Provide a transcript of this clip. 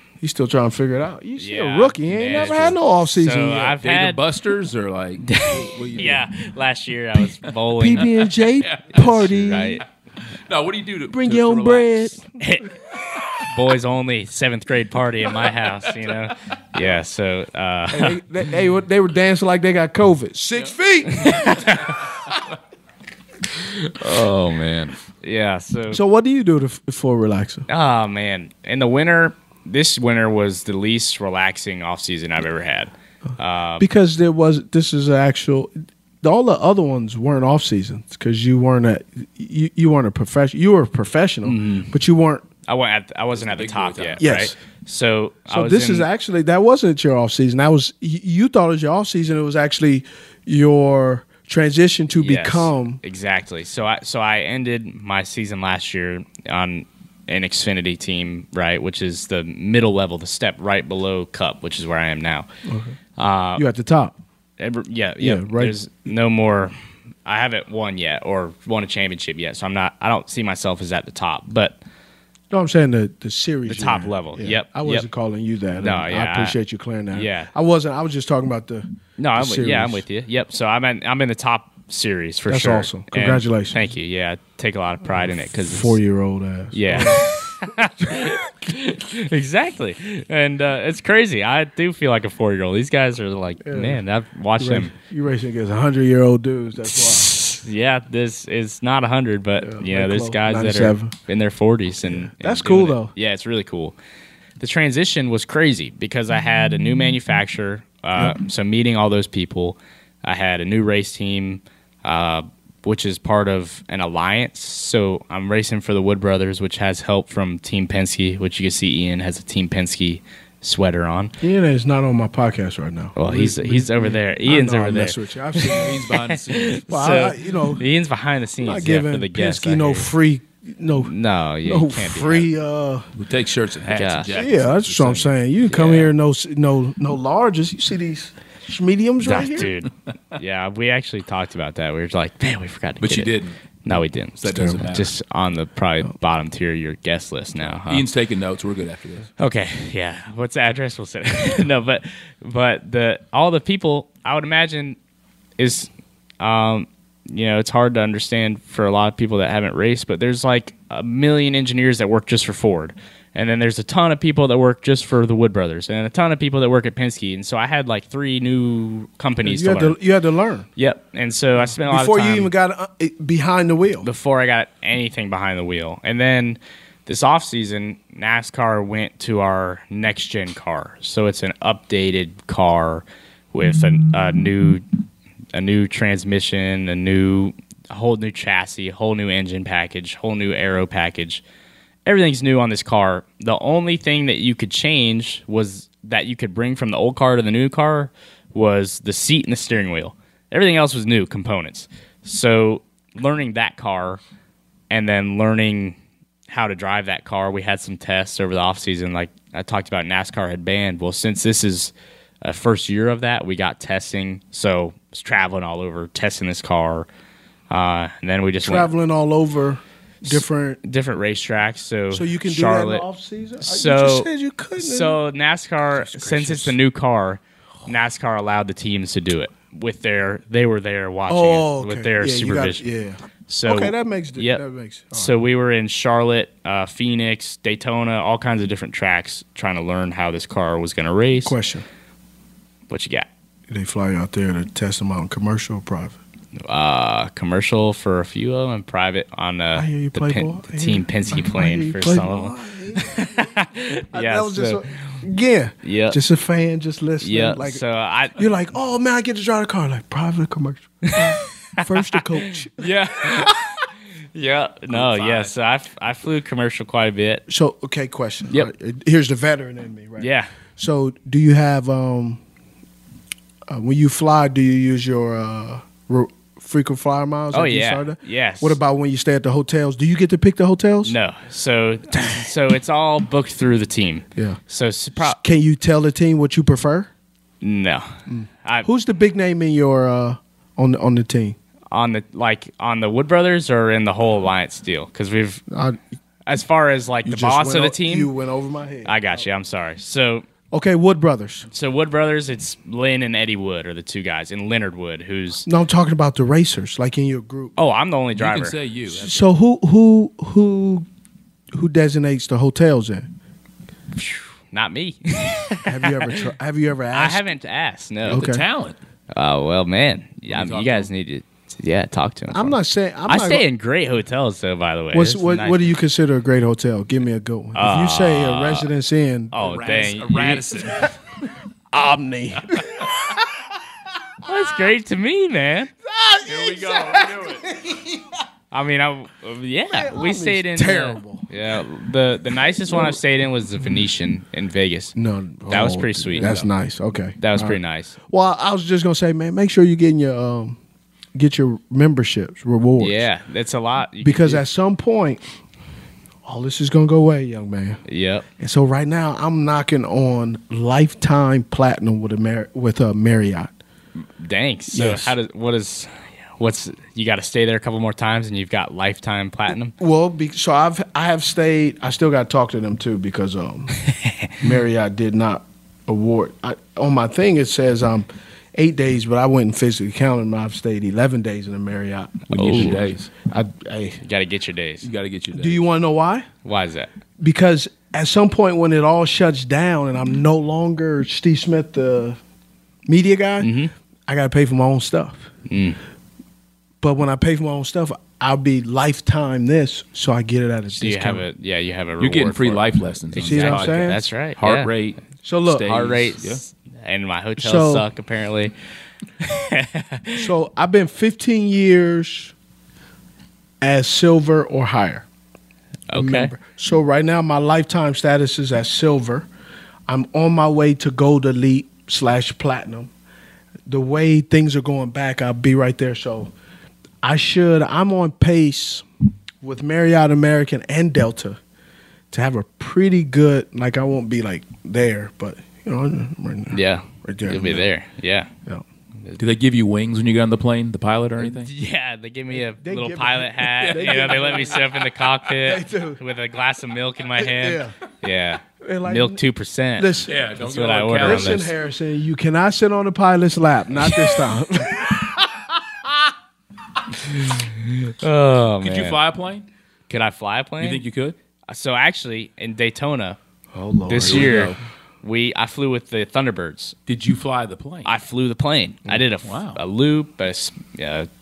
He's still trying to figure it out. You still Yeah, a rookie. You ain't man, never it's had no offseason so yet. I've Dave had and Buster's or like? what do you do? Yeah, last year I was bowling. PB and J party. Right, No, what do you do to Bring to- your to own bread. relax? boys only seventh grade party in my house. You know, yeah. So uh, They, they, they were- they were dancing like they got COVID. Six feet. Oh man, yeah, so, so what do you do to, for relaxing? oh man, in the winter, this winter was the least relaxing off season I've ever had. because there was this is an actual all the other ones weren't off seasons because you weren't a you, you weren't a professional you were a professional Mm-hmm. but you weren't I went at, I wasn't at the top yet. Yes. Right? So I so was this in- is actually that wasn't your off season that was you- you thought it was your off season it was actually your transition to Yes, become exactly. So I so I ended my season last year on an Xfinity team, right, which is the middle level, the step right below Cup, which is where I am now. Uh, you at the top Every, yeah, Yeah, yeah, right. right. There's no more. I haven't won yet or won a championship yet, so I'm not. I don't see myself as at the top, but no I'm saying the the series The you're top in. level. Yeah. Yep, I wasn't yep. calling you that and No, I yeah, I- appreciate you clearing that yeah. I wasn't I was just talking about the no, I'm the with, yeah, I'm series. with you. Yep. So I'm in, I'm in the top series for That's sure. awesome. And Congratulations. thank you. Yeah, I take a lot of pride in it because four year old ass Yeah. exactly. And uh, it's crazy. I do feel like a four year old. These guys are like, man, I've watched you them. racing, you racing against hundred year old dudes that's why yeah, this is not 100, but yeah, pretty there's close. guys that 97. are in their 40s. And, and That's cool, doing it. though. Yeah, it's really cool. The transition was crazy because I had a Mm-hmm. new manufacturer, uh, so meeting all those people. I had a new race team, uh, which is part of an alliance. So I'm racing for the Wood Brothers, which has help from Team Penske, which you can see Ian has a Team Penske sweater on. Ian is not on my podcast right now. Well, he's he's over there. Ian's I know I over there. mess With you. I've seen He's behind the scenes. Well, I- I- you know, Ian's behind the not scenes yeah, giving for the guests. I Penske no hear. free, no, no, yeah, no you can't do that. free. Uh, We take shirts and hats and Gosh. jackets. yeah, that's what I'm saying. You come Yeah. here, no, s- no, no larges. You see these mediums right here. dude. yeah, we actually talked about that. We were like, man, we forgot to. But get you it." didn't. No, we didn't. So that doesn't Oh. matter. Just on the probably bottom tier of your guest list now. Huh? Ian's taking notes. We're good after this. Okay, yeah. What's the address? We'll send. it. no, but but the all the people I would imagine is, um, you know, it's hard to understand for a lot of people that haven't raced. But there's like a million engineers that work just for Ford, and then there's a ton of people that work just for the Wood Brothers, and a ton of people that work at Penske. And so I had like three new companies. You to had learn. to, you had to learn Yep. And so I spent a lot before of time you even got uh, it- behind the wheel. before I got anything behind the wheel. And then this off season, NASCAR went to our next gen car. So it's an updated car with a, a new a new transmission, a new a whole new chassis, whole new engine package, whole new aero package. Everything's new on this car. The only thing that you could change was that you could bring from the old car to the new car was the seat and the steering wheel. Everything else was new components. So learning that car and then learning how to drive that car. We had some tests over the off season, like I talked about. NASCAR had banned. Well, since this is a first year of that, we got testing. So was traveling all over, testing this car, uh, and then we just went traveling all over different. different racetracks. So So you can do that in Charlotte. the off season. So you just said you couldn't. So NASCAR, since it's the new car, NASCAR allowed the teams to do it with their. They were there watching oh, it okay. with their yeah, you got- supervision. yeah. So Okay, that makes di- yep. that makes- all So we were in Charlotte, uh, Phoenix, Daytona, all kinds of different tracks, trying to learn how this car was going to race. Question: What you got? They fly you out there to test them out in commercial or private? Uh, commercial for a few of them, and private on uh, I hear you the, play Pen- ball. the I hear team you- I Penske hear plane you for play some ball. of them. I- Yeah, that was just so- a- again, Yeah. just a fan, just listening. Yeah. like so I. you're like, oh man, I get to drive the car, like private or commercial. First the coach. Yeah. yeah. No. Yeah. So I, f- I flew commercial quite a bit. So okay, question. Yep. All right, Here's the veteran in me, right? Yeah. So do you have um, uh, when you fly, do you use your uh, re- frequent flyer miles? Oh, like you yeah. started? Yes. What about when you stay at the hotels? Do you get to pick the hotels? No. So so it's all booked through the team. Yeah. So s- pro- Can you tell the team what you prefer? no. Mm. I, Who's the big name in your uh, on the, on the team? on the like on the Wood Brothers or in the whole alliance deal? Because we've I, as far as like the just boss went of o- the team. You went over my head. I got you. I'm sorry. So okay, Wood Brothers. so Wood Brothers, it's Lynn and Eddie Wood are the two guys, and Leonard Wood, who's No, I'm talking about the racers, like in your group. oh I'm the only driver. You can say you. So who who who who designates the hotels in? Not me. Have you ever tr- have you ever I asked? haven't asked. No. Okay. The talent. Oh well, man. Yeah, talk you to guys need to yeah talk to him. I'm not saying I'm I not stay go- in great hotels though. By the way, What's, It's what nice. what do you consider a great hotel? Give me a good one. if you say a residence inn, Uh, Oh dang, you- Radisson. Omni. that's great to me, man. Ah, Here we go. We do it. I mean, I uh, yeah, we stayed in terrible. The, yeah, the the nicest one I've stayed in was the Venetian in Vegas. No, That was oh, pretty sweet. That's nice. Okay, That was All pretty right. nice. Well, I was just gonna say, man, make sure you getting your um, get your memberships rewards. Yeah, that's a lot. you can because do. at some point, all this is gonna go away, young man. yep. And so right now, I'm knocking on lifetime platinum with a Mar- with a Marriott. Dang. So Yes. how does what is what's you got to stay there a couple more times and you've got lifetime platinum. Well, be, so I've I have stayed. I still got to talk to them too because um, Marriott did not award. I, on my thing, it says um, eight days, but I went and physically counted them. I've stayed eleven days in a Marriott. Oh. We need your days. I, I, You got to get your days. You got to get your days. do you want to know why? Why is that? Because at some point when it all shuts down and I'm no longer Steve Smith, Mm-hmm. Mm. the media guy, I got to pay for my own stuff. But when I pay for my own stuff, I'll be lifetime this, so I get it at a Do you have discount. a yeah? You have a. You're getting reward free for it. life lessons. on See this what I'm podcast. saying? That's right. Heart yeah. rate. So look, stays, Heart rates. yeah. And my hotels So- suck apparently. So I've been 15 years as silver or higher. Okay. Remember. So right now my lifetime status is at silver. I'm on my way to gold elite slash platinum. The way things are going back, I'll be right there. So I should I'm on pace with Marriott American and Delta to have a pretty good like I won't be like there, but you know, I'm right now. Yeah. Right there. You'll be there. Yeah. Yeah. Do they give you wings when you get on the plane, the pilot or anything? Yeah, they give me a They little give- pilot hat. they you know, give- they let me sit up in the cockpit They do. with a glass of milk in my hand. Yeah. And, like, milk two percent. Listen, Yeah, don't That's go what I on order on calories. listen, this. Harrison, you cannot sit on the pilot's lap. Not this time. Oh, Could you fly a plane? Could I fly a plane? You think you could? so actually, in Daytona oh Lord. this year, we I flew with the Thunderbirds. Did you fly the plane? I flew the plane. I did a, f- Wow. a loop, a, s- uh